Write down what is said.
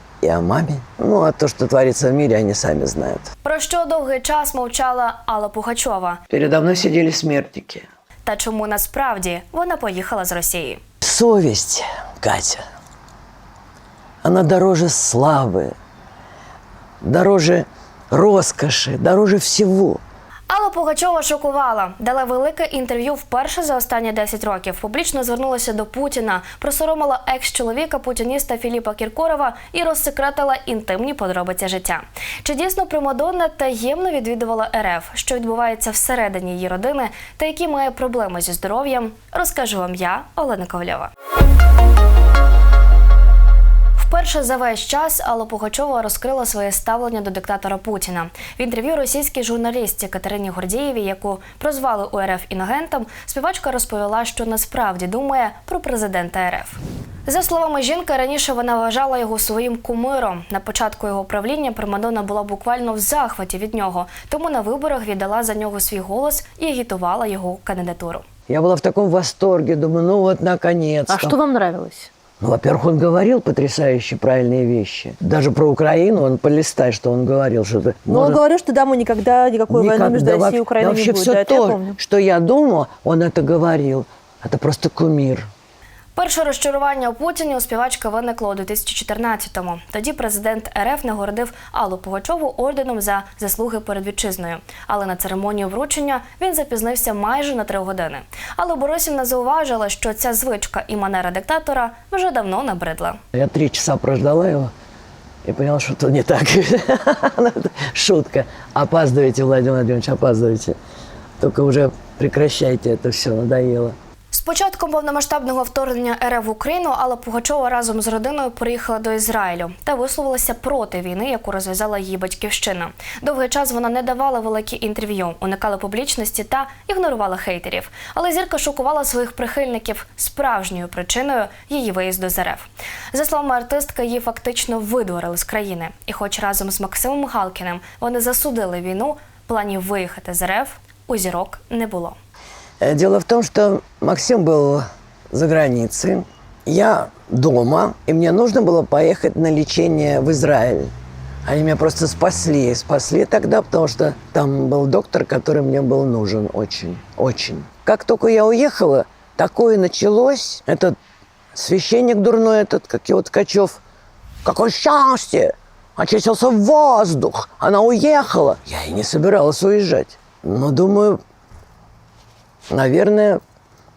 и о маме. Ну, а то, что творится в мире, они сами знают. Про що довгий час мовчала Алла Пугачова. Передо мной сидели смертники. Та чому насправді вона поїхала з Росії. Совесть, Катя, она дороже славы, дороже роскоши, дороже всего. Пугачова шокувала, дала велике інтерв'ю вперше за останні 10 років. Публічно звернулася до Путіна, просоромила екс-чоловіка путініста Філіпа Кіркорова і розсекретила інтимні подробиці життя. Чи дійсно Примадонна таємно відвідувала РФ, що відбувається всередині її родини, та які має проблеми зі здоров'ям, розкажу вам я, Олена Ковальова. Вперше за весь час Алла Пугачова розкрила своє ставлення до диктатора Путіна. В інтерв'ю російській журналістці Катерині Гордієвій, яку прозвали у РФ інагентом, співачка розповіла, що насправді думає про президента РФ. За словами жінки, раніше вона вважала його своїм кумиром. На початку його правління Примадонна була буквально в захваті від нього, тому на виборах віддала за нього свій голос і агітувала його кандидатуру. Я была в таком восторге, думаю, ну вот наконец-то. А что вам нравилось? Ну, во-первых, он говорил потрясающие правильные вещи. Даже про Украину, он полистай, что он говорил. что-то. Но ну, он говорил, что да, мы никогда никакой никогда, войны между Россией и Украиной да, не будет. Вообще все да, то, что я думал, он это говорил. Это просто кумир. Перше розчарування у Путіні у співачки виникло у 2014-му. Тоді президент РФ нагородив Аллу Пугачову орденом за заслуги перед вітчизною. Але на церемонію вручення він запізнився майже на три години. Алла боросівна зауважила, що ця звичка і манера диктатора вже давно набридла. Я три часа прождала його і зрозуміла, що це не так. Ну, шутка. Опаздуєте, Владимир Владимирович, опаздуєте. Тільки вже прекращайте це все, надоело. Початком повномасштабного вторгнення РФ в Україну Алла Пугачова разом з родиною приїхала до Ізраїлю та висловилася проти війни, яку розв'язала її батьківщина. Довгий час вона не давала великі інтерв'ю, уникала публічності та ігнорувала хейтерів. Але зірка шокувала своїх прихильників справжньою причиною її виїзду з РФ. За словами артистки, її фактично видворили з країни. І, хоч разом з Максимом Галкіним вони засудили війну, планів виїхати з РФ у зірок не було. Э, Дело в том, что Максим был за границей, я дома, и мне нужно было поехать на лечение в Израиль. Они меня просто спасли. Спасли тогда, потому что там был доктор, который мне был нужен очень, очень. Как только я уехала, такое началось. Этот священник дурной этот, как его Ткачев, какое счастье! Очистился воздух, она уехала. Я и не собиралась уезжать. Но думаю, Наверное,